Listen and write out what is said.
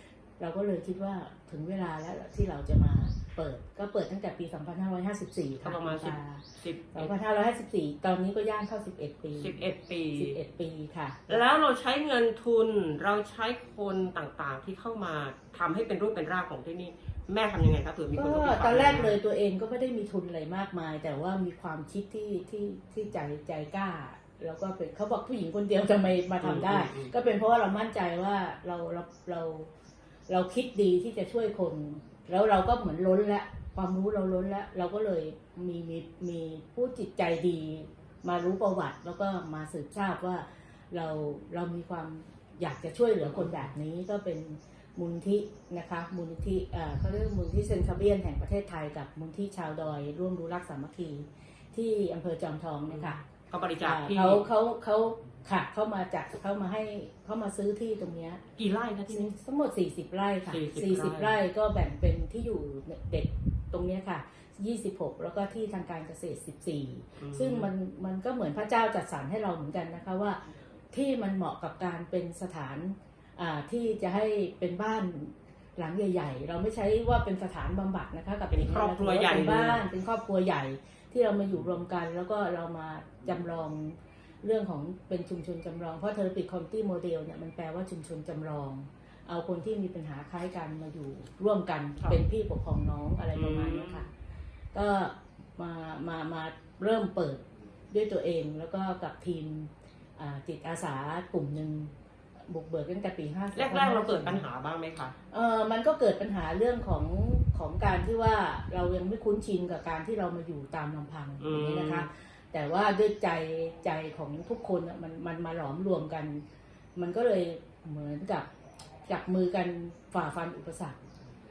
เราก็เลยคิดว่าถึงเวลาแล้วที่เราจะมา เปิด ก็เปิดตั้งแต่ปี 2554ก็ค่ะประมาณสิบค่ะสิบ2554 ตอนนี้ก็ย่างเข้า 11 ปี สิบเอ็ดปี 11 ปีค่ะ แล้วเราใช้เงินทุนเราใช้คนต่างๆที่เข้ามาทำให้เป็นรูปเป็นร่างของที่นี่แม่ทำยังไงคะเผื่อมีคนก็เขาติดามตอนแรกเลยตัวเองก็ไม่ได้มีทุนอะไรมากมาย แต่ว่ามีความคิดที่ที่ที่ใจใจกล้า แล้วก็เป็นเขาบอกผู้หญิงคนเดียวจะไม่มาทำได้ ก็เป็นเพราะว่าเรามั่นใจว่าเราเราเรา เราคิดดีที่จะช่วยคน แล้วเราก็เหมือนล้นล้วความรู้เราล้นล้วเราก็เลยมีมีมีผู้จิตใจดี มารู้ประวัติ แล้วก็มาสืบทราบว่าเราเรามีความอยากจะช่วยเหลือคนแบบนี้ก็เป็นมูลที่นะคะมูลที่เอ่อเขาเรียกมูลที่เซนคาเบียนแห่งประเทศไทยกับมูลที่ชาวดอย ร่วมรู้รักสามัคคีที่อำเภอจอมทองเนี่ยค่ะ เขาบริจาคที่เขาเขาเขาค่ะเข้ามาจากเข้ามาให้เข้ามาซื้อที่ตรงเนี้ยกี่ไร่คะที่นี่ทั้งหมด 40 ไร่ค่ะ40 40 ไร่ก็แบ่งเป็นที่อยู่เด็กตรงเนี้ยค่ะ 26 แล้วก็ที่ทางการเกษตร 14 ซึ่งมันมันก็เหมือนพระเจ้าจัดสรรให้เราเหมือนกันนะคะว่า ที่มันเหมาะกับการเป็นสถานอ่าที่จะให้เป็นบ้าน หลังใหญ่ ๆ เราไม่ใช้ว่าเป็นสถานบำบัดนะคะ กับเป็นครอบครัวใหญ่เป็นเลยบ้านเป็นครอบครัวใหญ่ ที่เรามาอยู่รวมกัน แล้วก็เรามาจำลองเรื่องของเป็นชุมชนจำลองเพราะเทอร์ปิดคอมตี้โมเดลเนี่ยมันแปลว่าชุมชนจำลอง เอาคนที่มีปัญหาคล้ายกันมาอยู่ร่วมกันครับเป็นพี่ปกครองน้องอะไรประมาณนี้ค่ะ ก็มามามาเริ่มเปิดด้วยตัวเองแล้วก็กับทีมอ่าจิตอาสากลุ่มหนึ่ง บุกเบิกตั้งแต่ปีห้าแรกๆเราเกิดปัญหาบ้างไหมคะเออมันก็เกิดปัญหาเรื่องของของการที่ว่าเรายังไม่คุ้นชินกับการที่เรามาอยู่ตามลำพังอย่างนี้นะคะ แต่ว่าด้วยใจใจของทุกคนอะมันมันมาหลอมรวมกัน มันก็เลยเหมือนกับจับมือกันฝ่าฟันอุปสรรค